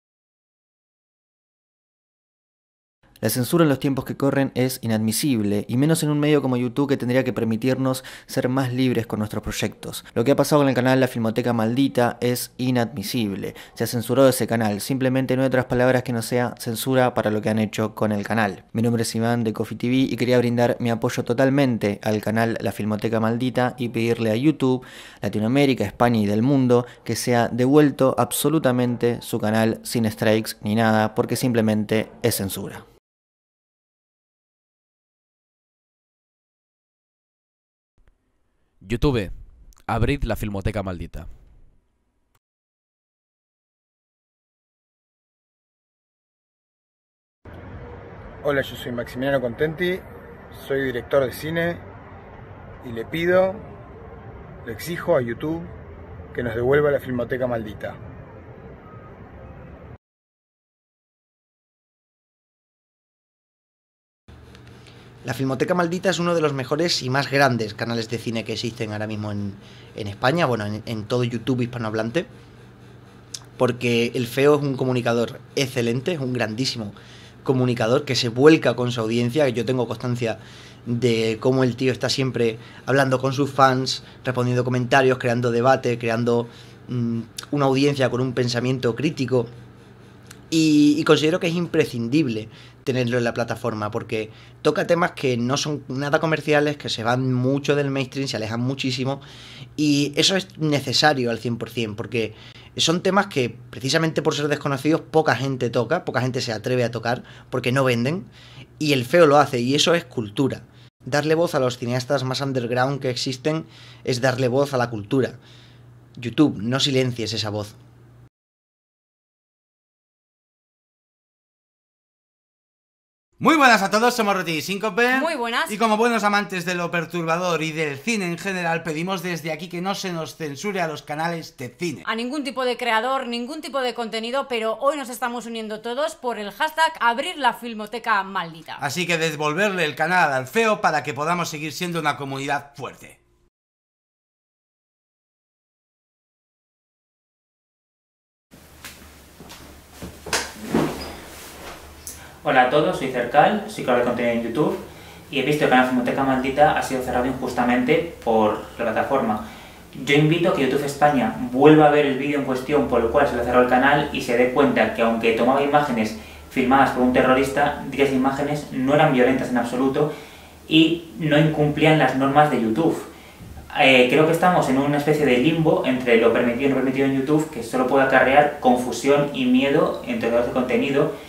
La censura en los tiempos que corren es inadmisible, y menos en un medio como YouTube que tendría que permitirnos ser más libres con nuestros proyectos. Lo que ha pasado con el canal La Filmoteca Maldita es inadmisible. Se ha censurado ese canal, simplemente no hay otras palabras que no sea censura para lo que han hecho con el canal. Mi nombre es Iván de Coffee TV y quería brindar mi apoyo totalmente al canal La Filmoteca Maldita y pedirle a YouTube, Latinoamérica, España y del mundo que sea devuelto absolutamente su canal sin strikes ni nada, porque simplemente es censura. YouTube, abrid la Filmoteca Maldita. Hola, yo soy Maximiliano Contenti, soy director de cine y le pido, le exijo a YouTube que nos devuelva la Filmoteca Maldita. La Filmoteca Maldita es uno de los mejores y más grandes canales de cine que existen ahora mismo en, en España, bueno, en, todo YouTube hispanohablante, porque el Feo es un comunicador excelente, es un grandísimo comunicador que se vuelca con su audiencia, yo tengo constancia de cómo el tío está siempre hablando con sus fans, respondiendo comentarios, creando debate, creando mmm, una audiencia con un pensamiento crítico. Y, considero que es imprescindible tenerlo en la plataforma porque toca temas que no son nada comerciales, que se van mucho del mainstream, se alejan muchísimo y eso es necesario al 100% porque son temas que precisamente por ser desconocidos poca gente toca, poca gente se atreve a tocar porque no venden y el feo lo hace y eso es cultura. Darle voz a los cineastas más underground que existen es darle voz a la cultura. YouTube, no silencies esa voz. Muy buenas a todos, somos Roti y Síncope. Muy buenas. Y como buenos amantes de lo perturbador y del cine en general, pedimos desde aquí que no se nos censure a los canales de cine. A ningún tipo de creador, ningún tipo de contenido, pero hoy nos estamos uniendo todos por el hashtag abrir la filmoteca maldita. Así que devolverle el canal al feo para que podamos seguir siendo una comunidad fuerte. Hola a todos, soy Cercal, soy creador de contenido en YouTube y he visto que el canal Filmoteca Maldita ha sido cerrado injustamente por la plataforma. Yo invito a que YouTube España vuelva a ver el vídeo en cuestión por el cual se le cerró el canal y se dé cuenta que aunque tomaba imágenes filmadas por un terrorista, dichas imágenes no eran violentas en absoluto y no incumplían las normas de YouTube. Eh, creo que estamos en una especie de limbo entre lo permitido y no permitido en YouTube que solo puede acarrear confusión y miedo entre los de contenido